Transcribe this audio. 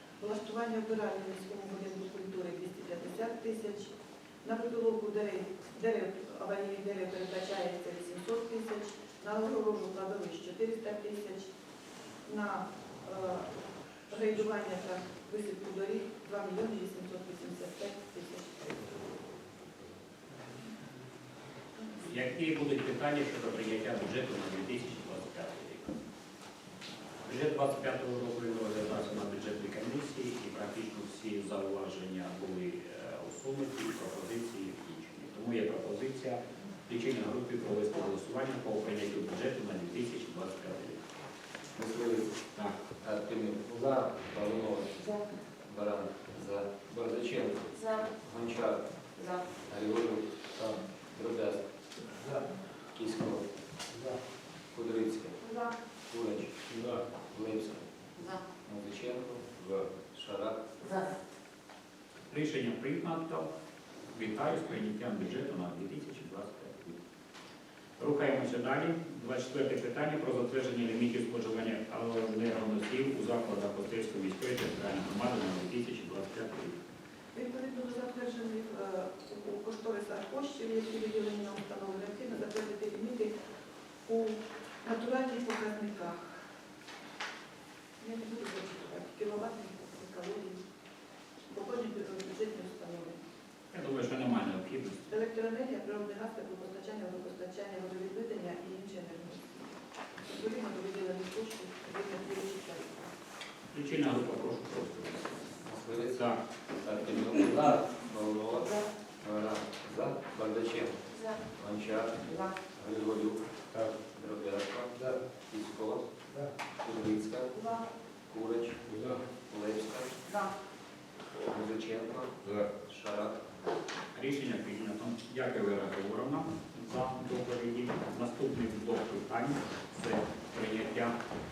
влаштування вбиральні в міському будинку культури. 250 тисяч, на випиловку дерев, дерев дерев передбачається 800 тисяч, на огорожу кладовищ 400 тисяч, на е, грейдування та висипку доріг 2 мільйони 885 тисяч гривень. Які будуть питання щодо прийняття бюджету на 2025 рік? Бюджет 25 року він розглядався на бюджетній комісії і практично всі зауваження були е, усунуті, пропозиції включені. Тому є пропозиція лічильної групи провести голосування по прийняттю бюджету на 2025 рік. Так. Артемів. За. Павлов. За. Баран. За. Борзаченко. За. Гончар. За. Григорюк. Дробяз. Кісько. Кудрицька. За. Кулич. Левська. За. Музиченко. За. Шарак. За. Рішення прийнято. Вітаю з прийняттям бюджету на 2025 рік. Рухаємося далі. 24 питання про затвердження лімітів споживання енергоносіїв у закладах Остерської міської територіальної громади на 2025 рік. Відповідно до затверджених е, у кошторисах коштів, які виділені на установлені, затвердити ліміти у натуральних показниках. Я не буду зачитати. Півоватних калорій, походять бюджетні установи. Я думаю, що немає необхідності. Електроенергія, природний газ, теплопостачання, водопостачання, водовідведення і інші енергії. Відповідно до виділених коштів, відповідно до читання. Причина група, прошу просто. Москвилець. За. Кирило. За. Павлова. За. Бардаченко. Гончар. Григорюк. Дробязко. Кісько. Кудрицька. Курич. Лепська. Музиченко. Шарат. Рішення прийнято. Дякую, Вера Григоровна, за доповіді. Наступний блок питань це прийняття